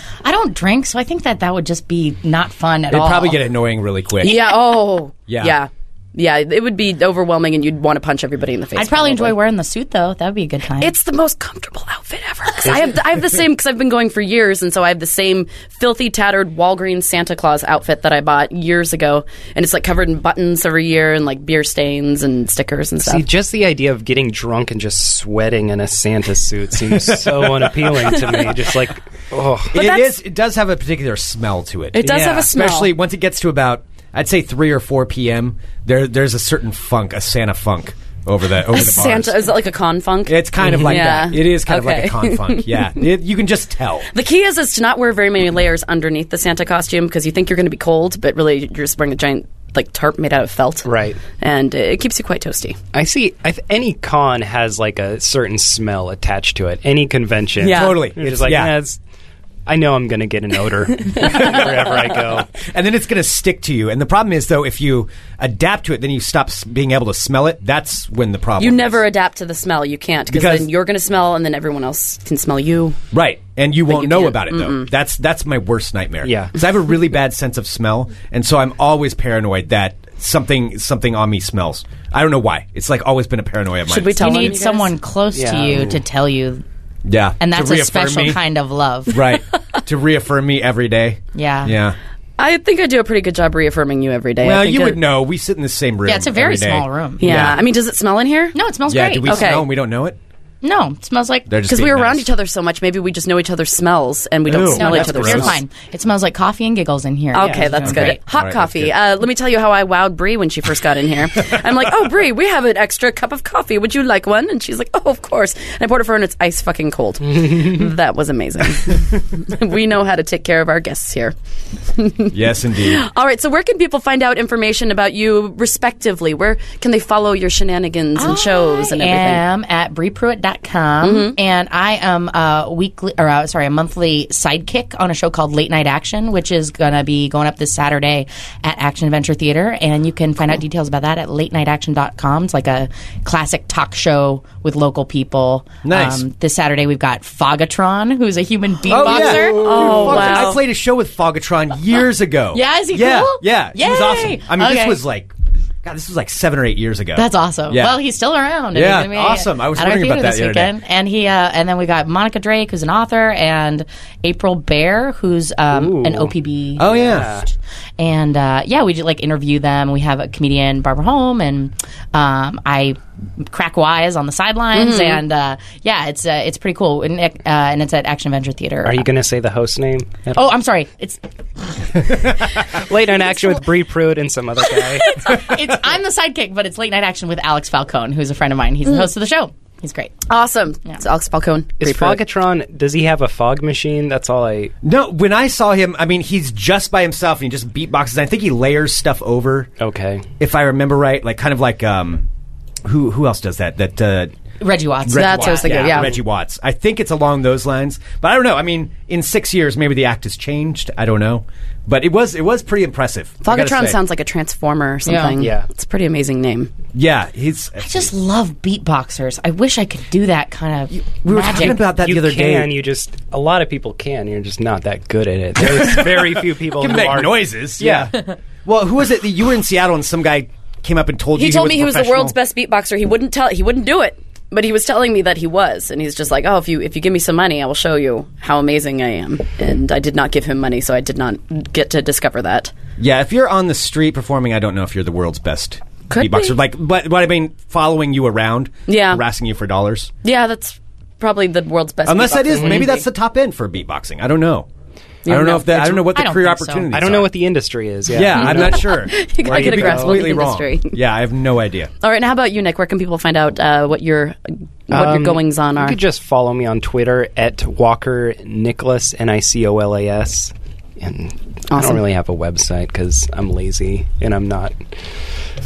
I don't drink, so I think that that would just be not fun at They'd all. probably get annoying really quick. Yeah. Oh. Yeah. Yeah. Yeah. It would be overwhelming, and you'd want to punch everybody in the face. I'd probably enjoy wearing the suit though. That would be a good time. It's the most comfortable outfit ever. I have the, I have the same because I've been going for years, and so I have the same filthy, tattered Walgreens Santa Claus outfit that I bought years ago, and it's like covered in buttons every year and like beer stains and stickers and stuff. See, just the idea of getting drunk and just sweating in a Santa suit seems so unappealing to me. Just like, oh, it is. It does have a particular smell to it. It does Yeah. have a smell. especially once it gets to about I'd say three or four p.m. There, there's a certain funk, a Santa funk over the over A the bars. Santa is that like a con funk? It's kind of like Yeah. that. It is kind Okay. of like a con funk. Yeah, It- you can just tell. The key is is to not wear very many layers underneath the Santa costume because you think you're going to be cold, but really you're just wearing a giant like tarp made out of felt. Right. And it keeps you quite toasty. I see. I th- any con has like a certain smell attached to it. Any convention, Yeah. Totally. It's It's- like, yeah. yeah, it's, I know I'm going to get an odor. wherever I go. And then it's going to stick to you. And the problem is, though, if you adapt to it, then you stop s- being able to smell it. That's when the problem. You never adapt to the smell. You can't because Because- then you're going to smell, and then everyone else can smell you. Right, and you won't know can't. about it though. Mm-mm. That's that's my worst nightmare. Yeah. because I have a really bad sense of smell, and so I'm always paranoid that something something on me smells. I don't know why. It's like always been a paranoia of mine. You need someone close to Yeah. you to tell you, Yeah, and To that's a reaffirm special me. kind of love. right to reaffirm me every day. Yeah. yeah. I think I do a pretty good job reaffirming you every day. I well, think you it- would know. We sit in the same room. Yeah, it's a very every day. small room. Yeah. I mean, does it smell in here? No, it smells yeah. great. Do we smell and we don't know it? No, it smells like They're just Because we being were around nice. each other so much, maybe we just know each other's smells and we don't Ew. smell No, each that's other's. You're gross. fine. It smells like coffee and giggles in here. Okay, Yeah, that's it's good. great. Hot All right, that's coffee. good. Uh, let me tell you how I wowed Bree when she first got in here. I'm like, "Oh, Bree, we have an extra cup of coffee. Would you like one?" And she's like, "Oh, of course." And I poured it for her, and it's ice fucking cold. that was amazing. we know how to take care of our guests here. yes, indeed. All right, so where can people find out information about you, respectively? Where can they follow your shenanigans and shows and I everything? Mm-hmm. am at breepruitt.com and I am a weekly or uh, sorry a monthly sidekick on a show called Late Night Action which is going to be going up this Saturday at Action Adventure Theater and you can find out details about that at latenightaction.com it's like a classic talk show with local people Um, Nice. this Saturday we've got Fogatron who's a human Oh, beatboxer yeah. Dude, Fogatron- I played a show with Fogatron years ago. Yeah, is he yeah, cool? Yeah, he was Yay! awesome. I mean, Okay. this was like, God, this was like seven or eight years ago. That's awesome. Yeah. Well, he's still around. and Yeah, he's gonna be awesome. I was at our wondering about theater that this the other day. weekend. And he, uh, and then we got Monica Drake, who's an author, and April Bear, who's um, an OPB. Oh, yeah. And uh, yeah, we just like interview them. We have a comedian Barbara Holm, and um, I crack wise on the sidelines, Mhm. Mm-hmm. and uh, yeah, it's uh, it's pretty cool, and, it- uh, and it's at Action Adventure Theater. Are you going to say the host name? Oh, I'm sorry. It's late night action with Bree Pruitt and some other guy. it's I'm the sidekick, but it's late night action with Alex Falcone, who's a friend of mine. He's the Mm. host of the show. He's great. Awesome. It's Alex Falcone. Is Bree Pruitt. Fogatron? Does he have a fog machine? That's all I. No, when I saw him, I mean, he's just by himself and he just beatboxes. I think he layers stuff over. Okay. If I remember right, like kind of like um, who who else does that? That uh, Reggie Watts. That's what I was thinking. Yeah. Reggie Watts. I think it's along those lines, but I don't know. I mean, in six years, maybe the act has changed. I don't know, but it was it was pretty impressive. I gotta Fogatron say. sounds like a transformer or something. Yeah. It's a pretty amazing name. Yeah, he's. I just love beatboxers. I wish I could do that kind of. we were magic. talking about that you the other can, day. You just a lot of people can. You're just not that good at it. There's very few people can who make are- noises. Yeah. Yeah. well, who was it? that You were in Seattle, and some guy came up and told you. He told me a he was the professional? world's best beatboxer. He wouldn't tell. He wouldn't do it, but he was telling me that he was, and he's just like, "Oh, if you if you give me some money, I will show you how amazing I am." And I did not give him money, so I did not get to discover that. Yeah, if you're on the street performing, I don't know if you're the world's best Could beatboxer. be. Like, but what I mean, following you around, Yeah. harassing you for dollars. Yeah, that's probably the world's best. Unless that is, beatboxer. maybe that's the top end for beatboxing. I don't know. Yeah, I don't know no, if that. I it's- don't know what the I don't career think so. opportunities. I don't know are. what the industry is. Yeah, Yeah, I'm not You sure. gotta I get could a be grasp of the completely wrong. industry. Yeah, I have no idea. All right, and how about you, Nick? Where can people find out uh, what your what Um, your goings on You are? could just follow me on Twitter at Walker Nicholas N I C O L A S. And I Awesome. don't really have a website because I'm lazy and I'm not